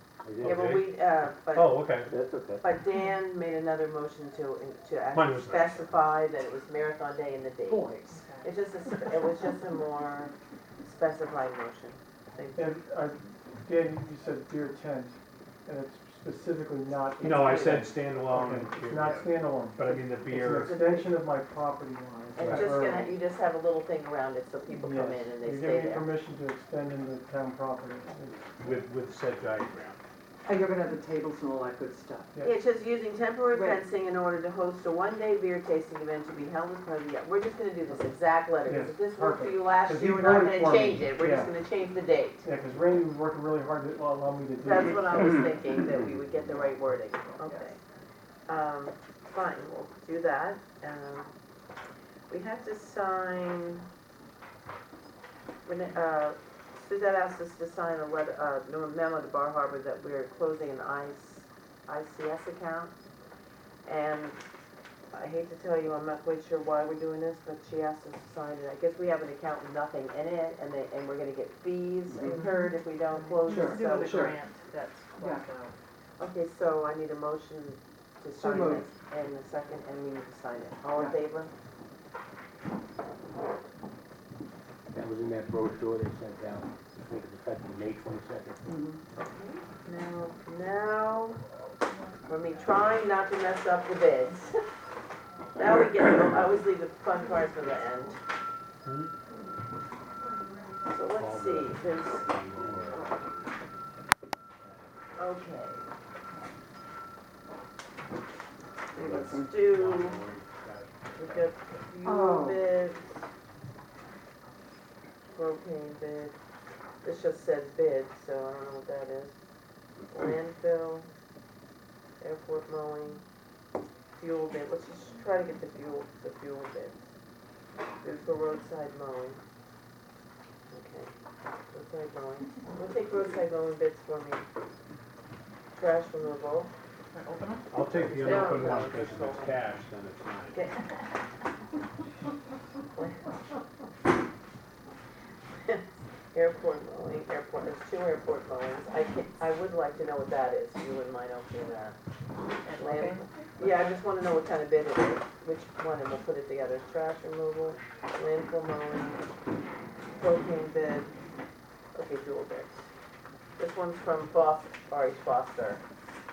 did. Yeah, but we, uh, but, Oh, okay. That's okay. but Dan made another motion to, to Mine actually was nice. specify that it was marathon day and the date. Boys. It's just, a sp- it was just a more specified motion. Thank you. And I, Dan, you said beer tent, and it's specifically not. No, I said standalone Okay, and It's beer, not yeah. standalone, but I mean the beer. it's an extension of my property line. And Right. just gonna, you just have a little thing around it so people come Yes, in and they you're stay giving me there. permission to extend into town property, With, with said diagram. And you're gonna have the tables and all that good stuff. yeah. It's just using temporary Right. fencing in order to host a one-day beer tasting event to be held as part of the, we're just gonna do this exact letter. 'cause If this worked for you last Because year, he we're not wrote it gonna for me. change it, we're just Yeah. gonna change the date. Yeah, because Randy was working really hard to allow me to do That's it. what I was thinking, that we would get the right wording, okay. Um, fine, we'll do that, um, we have to sign, when, uh, Suzette asked us to sign a letter, uh, no, a memo to Bar Harbor that we're closing an IC ICS account. And I hate to tell you, I'm not quite sure why we're doing this, but she asked us to sign it, I guess we have an account with nothing in it, and they, and we're gonna get fees incurred if we don't close it, so. Sure. Do with a Sure. grant that's uh, closed out. Okay, so I need a motion to sign it, moved. and a second, and we need to sign it. All in Yeah. favor? That was in that brochure they sent out, I think it's effective May twenty-second. Mhm. Now, now, we're me trying not to mess up the bids. Now we get, them. I always leave the fun part for the end. Hmm. So let's see, there's, okay, let's do, we got fuel Oh. bid, propane bid. This just says bid, so I don't know what that is. Landfill, airport mowing, fuel bid, let's just try to get the fuel, the fuel bid. Bid for roadside mowing. Okay, roadside mowing, we'll take roadside mowing bids for me. Trash removal, Can I open them? I'll take the No, unopened no, one it's because if it's not. cash, then it's mine. okay. Airport mowing, airport, there's two airport mowings, I can, I would like to know what that is, if you wouldn't mind opening that. And Land- open? Yeah, I just wanna know what kind of bid it is, which one, and we'll put it together, trash removal, landfill mowing, propane bid, okay, dual bids. This one's from Foster, Ari Foster.